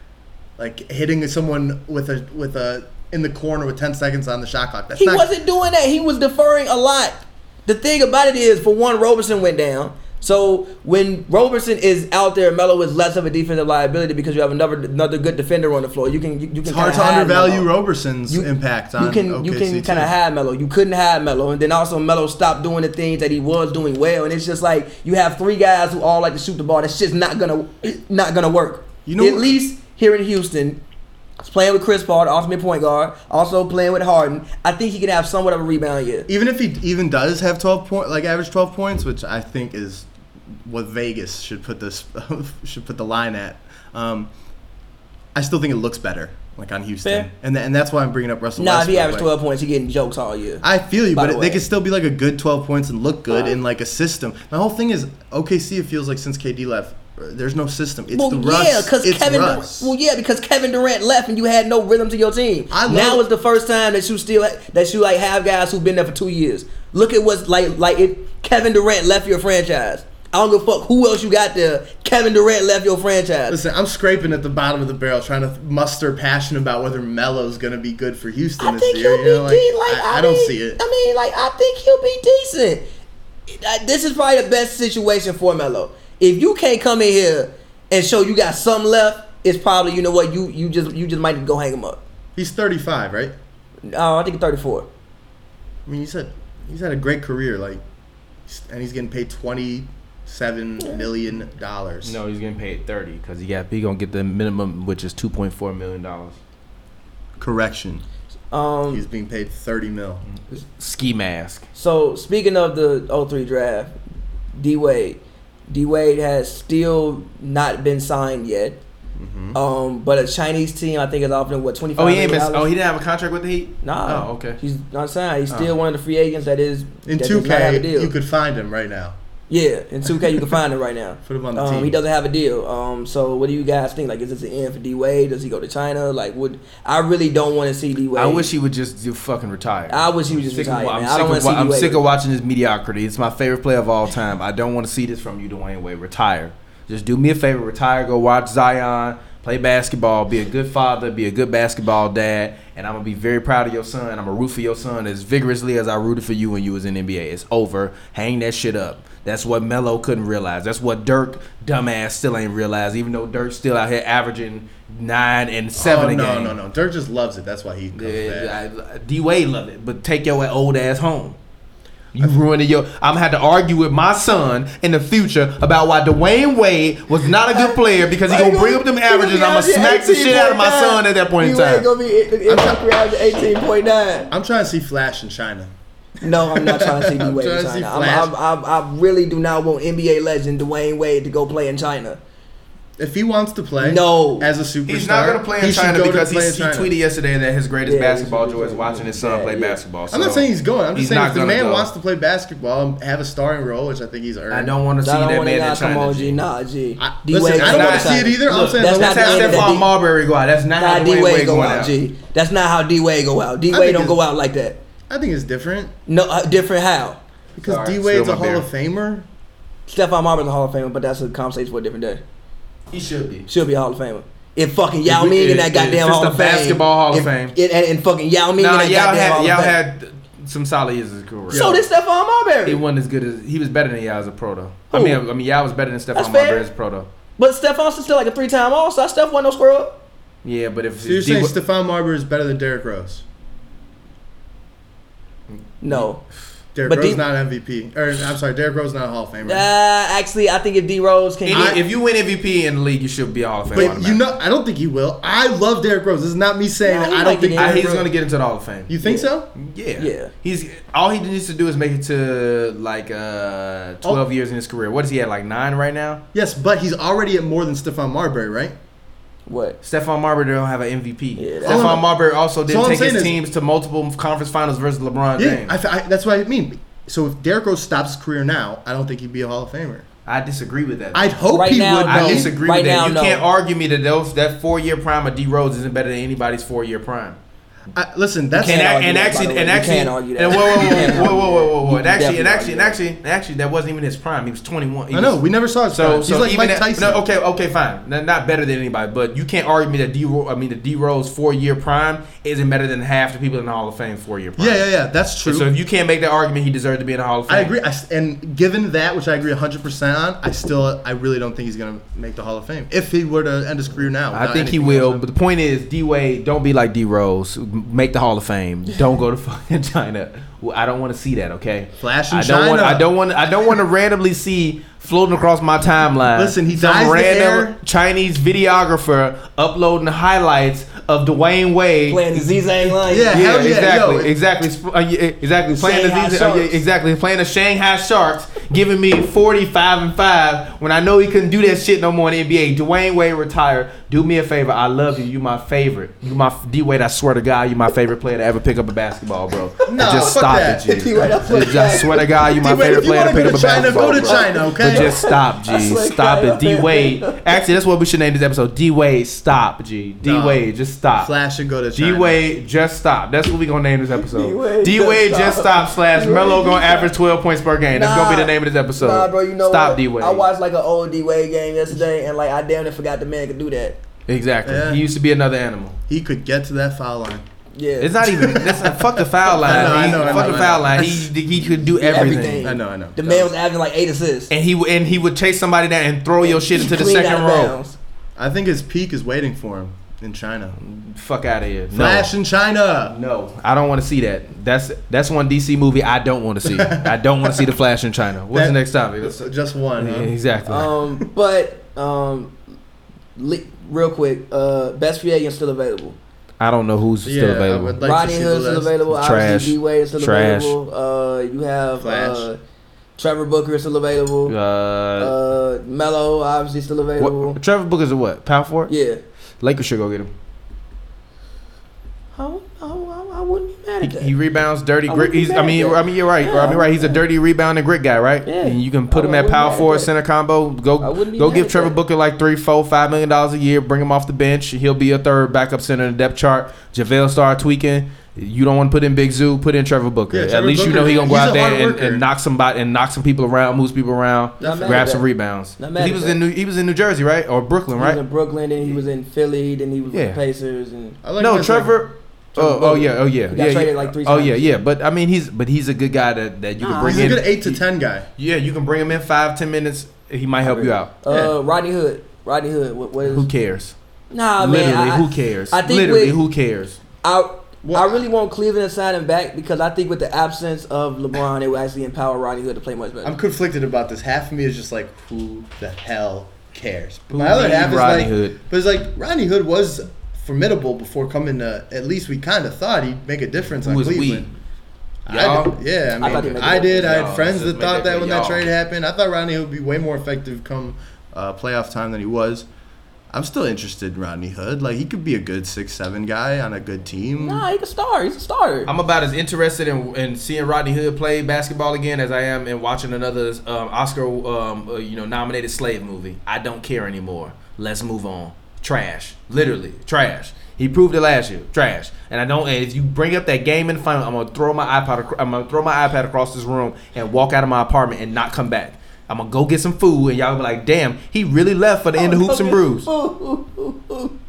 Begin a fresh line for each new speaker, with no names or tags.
like hitting someone with a with a in the corner with ten seconds on the shot clock. That's
He
not
wasn't doing that. He was deferring a lot. The thing about it is, for one, Roberson went down. So when Roberson is out there, Melo is less of a defensive liability because you have another another good defender on the floor. You can you, you can
It's hard
kinda
to
hide
undervalue
Melo.
Roberson's
You-
impact on
you can you
OKC
can
too.
kind of hide Melo. You couldn't hide Melo, and then also Melo stopped doing the things that he was doing well. And it's just like you have three guys who all like to shoot the ball. That's just not gonna not gonna work.
You know
at
what-
least here in Houston, he's playing with Chris Paul, the ultimate point guard, also playing with Harden. I think he can have somewhat of a rebound year.
even if he even does have 12 point like average 12 points which i think is what vegas should put this should put the line at um, i still think it looks better like on houston
Fair.
and th- and that's why i'm bringing up russell
Nah, if he
Westbrook,
averaged 12
like-
points, he getting jokes all year.
I feel you,
By
but
the
it- they
way.
could still be like a good 12 points and look good in like a system. The whole thing is OKC. It feels like since KD left, uh, there's no system. It's
well,
the
yeah,
Russ.
because
it's
Kevin. Dur-
Russ.
Well, yeah, because Kevin Durant left and you had no rhythm to your team.
I love-
now is the first time that you still that you like have guys who've been there for two years. Look at what's like like if Kevin Durant left your franchise. I don't give a fuck who else you got there. Kevin Durant left your franchise.
Listen, I'm scraping at the bottom of the barrel trying to muster passion about whether Melo's going to be good for Houston
I
this
think
year.
he'll
you
be
know, like,
de- like,
I,
I
I don't
mean-
see it.
I mean, like I think he'll be decent. I- This is probably the best situation for Melo. If you can't come in here and show you got some left, it's probably you know what you you just you just might go hang him up.
He's 35, right?
Uh, I think 34.
I mean, you said He's had a great career, like, and he's getting paid twenty-seven million dollars.
No, he's getting paid thirty because he got he gonna get the minimum, which is two point four million dollars.
Correction.
Um,
He's being paid thirty mil.
Mm-hmm. Ski mask.
So speaking of the 03 draft, D Wade, D Wade has still not been signed yet.
Mm-hmm.
Um, but a Chinese team, I think, is offering what twenty five.
Oh, he ain't been. Oh, he didn't have a contract with the Heat.
Nah.
Oh, okay. Oh.
He's not signed. He's still one of the free agents that is
In
that
two
does not have a
K,
deal.
you could find him right now.
yeah, in two K you can find him right now.
Put him on the
Um,
team.
he doesn't have a deal. Um, so what do you guys think? Like, is this the end for D Wade? Does he go to China? Like, would I really don't want to see D Wade?
I wish he would just do fucking retire.
I wish he was just
Sick of-
retired.
I'm
man. I
sick
don't
of
want to
wa-
see D
I'm
Wade.
sick of watching this mediocrity. It's my favorite player of all time. I don't want to see this from you, Dwayne Wade. Retire. Just do me a favor. Retire. Go watch Zion. Play basketball. Be a good father. Be a good basketball dad. And I'm gonna be very proud of your son. I'm gonna root for your son as vigorously as I rooted for you when you was in NBA. It's over. Hang that shit up. That's what Melo couldn't realize. That's what Dirk, dumbass, still ain't realized. Even though Dirk's still out here averaging nine and seven
oh,
a
no,
game.
no, no. Dirk just loves it. That's why he comes back.
D Wade love it, but take your old ass home. You ruining your. I'm gonna have to argue with my son in the future about why Dwayne Wade was not a good player because he gonna bring up them averages. I'm gonna smack the shit out of my son at that point in time.
gonna be in, in eighteen point nine.
I'm trying to see Flash in China.
No, I'm not trying to see D Wade
trying
in
to see
China. I'm,
Flash.
I'm, I'm, I really do not want NBA legend Dwayne Wade to go play in China.
If he wants to play,
No.
as a superstar,
He's not gonna play
he
in
should
China
go to
because he,
play in
he
China.
tweeted yesterday that his greatest
Yeah, he's-
basketball joy is
he's-
watching his son
yeah,
play
yeah.
basketball.
I'm not
so
saying he's going. I'm just
he's
saying
not
if the
gonna
man
go.
wants to play basketball and have a starring role, which I think he's earned.
I don't want to see
I don't
that
want to
man in
not come
China.
on
G.
G. Nah, G.
I-
D
listen,
Wade
I
go
don't want to
China.
see it either. I'm
Look,
saying
that's
the
not
That's
the
last
how
end of the
Stephon
D-
Marbury go out. That's not
Nah,
how
D
Dwayne
Wade
Wade
go
going
out,
out.
G. That's not how D Wade go out. D
think
Wade don't
it's-
go out like that.
I think it's different
No, uh, different how.
because
Sorry,
D Wade's
spilled my
a Hall
beer.
of Famer.
Stephon Marbury's a Hall of Famer, but that's a conversation for a different day.
He should be.
She'll be a Hall of Famer. If fucking
If
Yao
we-
Ming in
if-
that
if
goddamn
it's
Hall
the
of Fame,
basketball Hall of
if-
Fame.
it- and, and fucking Yao Ming
Nah,
in that
y'all
goddamn
had
Hall of
y'all
Fame.
had some solid years in his career.
so did Stephon Marbury.
He wasn't as good as he was better than Yao as a proto. I
Who?
mean, I mean, Yao was better than
That's
Stephon
fair.
Marbury as a proto.
But Stephon's still like a three time All Star. Steph wasn't no squirrel.
Yeah, but if
So you're
D-
saying
Wa-
Stephon Marbury is better than Derrick Rose?
No.
Derrick
But
Rose
D-
not MVP. Or I'm sorry, Derrick Rose not a Hall of Famer.
Uh, actually, I think if D Rose can
any-
get.
if you win MVP in the league, you should be a Hall of Fame.
but
automatic.
you know, I don't think he will. I love Derrick Rose. This is not me saying
Nah,
that
he
I
might
don't
be
think
I-
there.
Derrick
he's
Rose.
gonna get into the Hall of Fame.
You think so?
yeah,
Yeah.
He's all he needs to do is make it to like uh
Oh.
twelve years in his career. What is he at? Like nine right now.
Yes, but he's already at more than Stephon Marbury, right?
What?
Stephon Marbury don't have an MVP.
Yeah, that's-
All I'm-
Stephon Marbury also
all
didn't
I'm
take his
saying is-
teams to multiple conference finals versus LeBron
Yeah,
James.
I f I that's what I mean. So if Derrick Rose stops his career now, I don't think he'd be a Hall of Famer.
I disagree with that.
I'd hope
Right
he
now,
would.
no.
though.
I disagree
Right
with that.
now,
you
no.
can't argue me that those that four year prime of D Rose isn't better than anybody's four year prime.
I- listen, that's
Can't
And,
argue
ac- and
that, by
actually,
the way.
and
You
actually,
can't argue that.
and whoa,
You
whoa,
can't
whoa, whoa, whoa,
argue
whoa, whoa, whoa.
that.
And
You
actually, and
definitely
actually, and
argue
actually, and actually, that wasn't even his prime. He was twenty one.
I know we never saw his
So,
prime.
so
he's like
even
Mike
that-
Tyson.
no, okay, okay, fine. Not, not better than anybody, but you can't argue me that D. Ro- I mean, the D. Rose four year prime isn't better than half the people in the Hall of Fame four year prime.
Yeah, yeah, yeah. That's true.
So if you can't make that argument, he deserved to be in the Hall of Fame.
I agree. I s and given that, which I agree 100% on, I still, I really don't think he's going to make the Hall of Fame. If he were to end his career now.
I
without
think he
anything
will,
else.
but the point is, D Wade, don't be like D Rose. M- Make the Hall of Fame. Don't go to fucking China. Well, I don't want to see that. Okay.
Flash in
I don't want.
China.
I don't want. I don't want to randomly see floating across my timeline.
Listen, he
some
dyes the hair.
random Chinese videographer uploading highlights of Dwayne Wade.
Playing the Z-Zang line.
Yeah. Hell yo,
exactly,
it-
exactly, sp- uh, yeah, exactly. Playing
Shanghai
the, uh, yeah,
Sharks.
exactly playing the Shanghai Sharks, giving me forty-five and five when I know he couldn't do that shit no more in the NBA. Dwayne Wade retired. Do me a favor. I love you. You my favorite. You my D Wade. I swear to God, you my favorite player to ever pick up a basketball, bro.
No,
just
fuck
stop
that.
it, G.
D-Wade, I swear to
Just- I swear to God, you my
D-Wade,
favorite
if you
player to
wanna
pick
go
up a
to China,
basketball.
go to
bro.
China, okay?
But just stop, G.
swear to
Stop
God,
it, D
man.
Wade. Actually, that's what we should name this episode. D Wade, stop, G. D Wade, just stop.
Flash and go to
D
China.
Wade just stop. That's what we gonna name this episode.
D-Wade
D Wade just stop slash
D-Wade
Melo
just
gonna
stop.
average twelve points per game. That's gonna be the name of this episode.
Nah, bro, you know
stop
what?
D Wade.
I watched like an old D Wade game yesterday, and like I damn near forgot the man could do that.
Exactly.
Yeah.
He used to be another animal.
He could get to that foul line.
Yeah.
It's not even. That's not, fuck the foul line.
I know, I
He-
know, I know,
fuck
I
the
know.
foul line. He he could do everything.
Everything.
I know, I know.
The man was averaging like eight assists.
And he would- and he would chase somebody down and throw your shit into the
Clean
second
out of
row.
bounds.
I think his peak is waiting for him. in China.
Fuck out of here. No.
Flash in China.
No, I don't want to see that. That's that's one DC movie I don't want to see. I don't want to see the Flash in China. What's
That-
the next topic?
So Just one.
Yeah,
huh?
exactly.
Um, but um, li- real quick, uh, best free agent still available.
I don't know who's
Yeah,
still
I
available.
would like
Rodney
to see
Hood
the
still
list.
available.
Trash.
Obviously, D Wade is still
Trash.
available. Uh, you have
Flash.
Uh, Trevor Booker is still available.
uh,
Uh, Mello obviously still available.
what, Trevor Booker's a what? Power forward?
Uh, Yeah.
Lakers should go get him.
I, would- I, would- I wouldn't be mad at that.
He rebounds dirty
I
grit.
wouldn't be
He's, I
mad
mean,
at that.
I mean, you're right.
Yeah,
I mean,
I
right. He's a dirty rebound and grit guy, right?
Yeah.
And you can
I
put him
wouldn't
at
be
power
mad at
forward,
that.
center combo.
I
Go,
wouldn't be
go
mad
give
at
Trevor
that.
Booker like three, four, five million dollars a year. Bring him off the bench. He'll be a third backup center in the depth chart. Javale start tweaking. You don't want to put in Big Zoo. Put in Trevor Booker.
Yeah,
at
Trevor
least you
Booker,
know he gonna go
he's
out
a
there
hard
and,
worker.
and knock somebody and knock some people around, moves people around,
Not mad at
grab some
that.
rebounds.
Not
'Cause
mad
He
at
was
that.
in New, he was in New Jersey, right, or Brooklyn,
He was
right?
in Brooklyn, then he was in Philly, then he was
Yeah.
with the Pacers, and
I like
no,
this, like,
Trevor. Oh, oh
Booker.
yeah, oh yeah,
He got
yeah,
traded
yeah.
like three
oh
times.
yeah, yeah. But I mean, he's but he's a good guy that, that you
Nah,
can bring
he's a
in.
good eight to ten guy.
Yeah, you can bring him in five, ten minutes. He might help you out.
uh, Rodney Hood. Rodney Hood. What, what is?
Who cares?
Nah,
Literally,
man. I,
who cares?
I think
Literally,
with-
who cares?
I,
Well,
I really want Cleveland to sign him back because I think with the absence of LeBron, it would actually empower Rodney Hood to play much better.
I'm conflicted about this. Half of me is just like, who the hell cares? But
Who
my other
needs
half is
Rodney
like,
Hood?
but it's like Rodney Hood was formidable before coming to. At least we kind of thought he'd make a difference
Who
on
is we?
Cleveland. I
Y'all?
d- yeah,
I
I
thought he'd
mean,
make a
I, did.
difference.
I
Y'all,
had friends
just
that
make
thought
that
that
big
when that
y'all.
trade happened. I thought Rodney would be way more effective come uh, playoff time than he was. I'm still interested in Rodney Hood. Like he could be a good six seven guy on a good team.
nah, he's a star. He's a starter.
I'm about as interested in, in seeing Rodney Hood play basketball again as I am in watching another um, Oscar, um, uh, you know, nominated slave movie. I don't care anymore. Let's move on. Trash, literally trash. He proved it last year, trash. And I don't. And if you bring up that game in the final, I'm gonna throw my iPod. Ac- I'm gonna throw my iPad across this room and walk out of my apartment and not come back. I'm gonna go get some food, and y'all gonna be like, "Damn, he really left for the end of hoops and brews." I'm